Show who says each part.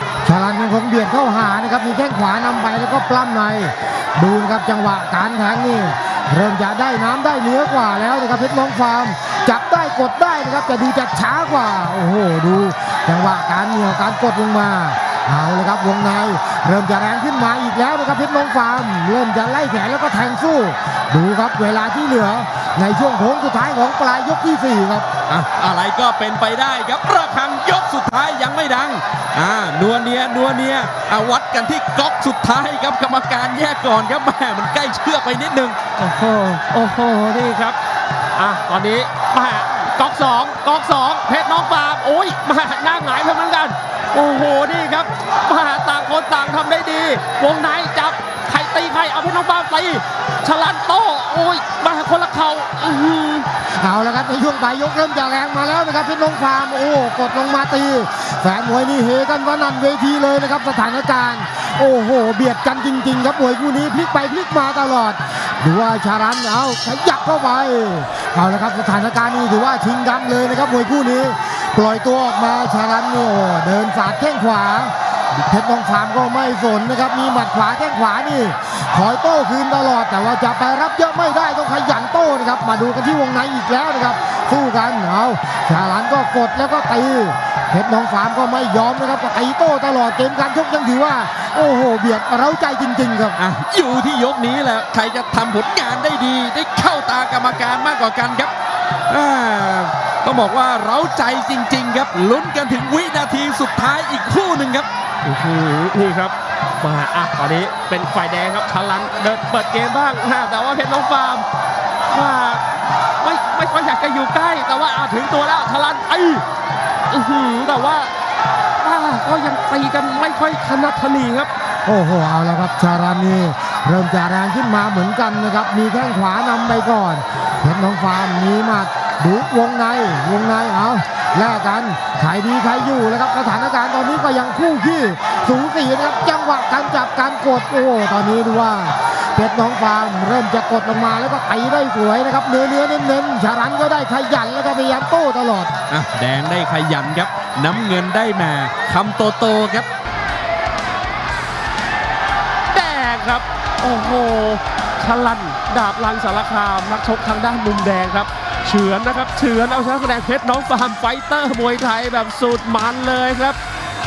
Speaker 1: ชาลันยังคงเบียดเข้าหานะครับมีแข้งขวานำไปแล้วก็ปล้ำในดูนะครับจังหวะการแทงนี่เริ่มจะได้น้ำได้เนื้อกว่าแล้วนะครับเพชรน้องฟาร์ม จับได้กดได้นะครับแต่ดูจะช้ากว่า โอ้โหดูจังหวะการเหนี่ยวการกดลงมาเอาเลยครับวงในเริ่มจะแรงขึ้นมาอีกแล้วนะครับเพชรน้องฟาร์มเริ่มจะไล่แขนแล้วก็แทงสู้ ดูครับเวลาที่เหลือในช่วงโค้งสุดท้ายของปลายยกที่สี่ครับ
Speaker 2: อะอะไรก็เป็นไปได้ครับระฆังยกสุดท้ายยังไม่ดังอ่านัวเนียนัวเนียอาวัดกันที่ก๊อกสุดท้ายครับกรรมการแยกก่อนครับแม่มันใกล้เชือกไปนิดนึง
Speaker 3: โอ้โหโอ้โหนี่ครับอะตอนนี้ มาก๊อกสองก๊อกสองเพชรน้องฟาร์มโอ้ยมาหน้าหงายเหมือนกัน โอ้โหนี่ครับมาต่างคนต่างทำได้ดี วงในจับใครตีใครเอาเพชรน้องฟาร์มตีฉลันโต้โอ้ยมาคนละเข่าอือหือ
Speaker 1: เอาและครับในช่วงปลายยกเริ่มจะแรงมาแล้วนะครับเพชรน้องฟาร์มโอ้กดลงมาตีแฟนมวยนี่เฮกันว่านันเวทีเลยนะครับสถานการณ์ โอ้โห เบียดกันจริง ๆ ครับมวยคู่นี้พลิกไปพลิกมาตลอดดูว่าชารันเอาขยับเข้าไปเอาละครับสถานการณ์นี้ถือว่าชิงดำเลยนะครับมวยคู่นี้ ปล่อยตัวออกมาชารันนี่โอ้เดินสาดแข้งขวาเพชรทองคำก็ไม่สนนะครับ มีหมัดขวาแข้งขวานี่คอยโต้คืนตลอดแต่ว่าจะไปรับเยอะไม่ได้ต้องขยันโต้นะครับ มาดูกันที่วงในอีกแล้วนะครับ สู้กันเอาชาลันก็กดแล้วก็ตีเพชรน้องฟาร์มก็ไม่ยอมนะครับก็ตีโต้ตลอดเกมการชกยังถือว่า โอ้โห เบียดเร้าใจจริง ๆ ครับ
Speaker 2: อะอยู่ที่ยกนี้แหละใครจะทำผลงานได้ดี ได้เข้าตากรรมการมากกว่ากันครับอ่าต้องบอกว่าเร้าใจจริง ๆ ครับลุ้นกันถึงวินาทีสุดท้ายอีกคู่หนึ่งครับ
Speaker 3: อื้อหือนี่ครับมาอะตอนนี้เป็นฝ่ายแดงครับฉลันเดินเปิดเกมบ้างนะแต่ว่าเพชรน้องฟาร์มว่า ไม่ไม่ค่อยอยากจะอยู่ใกล้ แต่ว่าอะถึงตัวแล้วฉลันไอ้อือหือแต่ว่าก็ยังตีกันไม่ค่อยถนัดถนีครับ
Speaker 1: โอ้โหเอาแล้วครับชารานีเริ่มจะแรงขึ้นมาเหมือนกันนะครับ มีแข้งขวานำไปก่อนเพชรน้องฟาร์มมีหมัดดูวงในวงในเอาแลกกันใครดีใครอยู่แล้วครับสถานการณ์ตอนนี้ก็ยังคู่ขี้สูสีนะครับจังหวะการจับการกดโอ้ตอนนี้ดูว่า เพชรน้องฟาร์มเริ่มจะกดลงมาแล้วก็ตีได้สวยนะครับเนื้อเนื้อเน้นเน้นๆชารันก็ได้ขยันแล้วก็พยายามโต้ตลอด
Speaker 2: อะแดงได้ขยันครับ น้ำเงินได้มาคำโตโตๆครับ
Speaker 3: แดงครับ โอ้โหฉลันดาบลันสารคามนักชกทางด้านมุมแดงครับเฉือนนะครับเฉือนเอาชนะแสดงเพชรน้องฟาร์มไฟเตอร์มวยไทยแบบสุดมันเลยครับ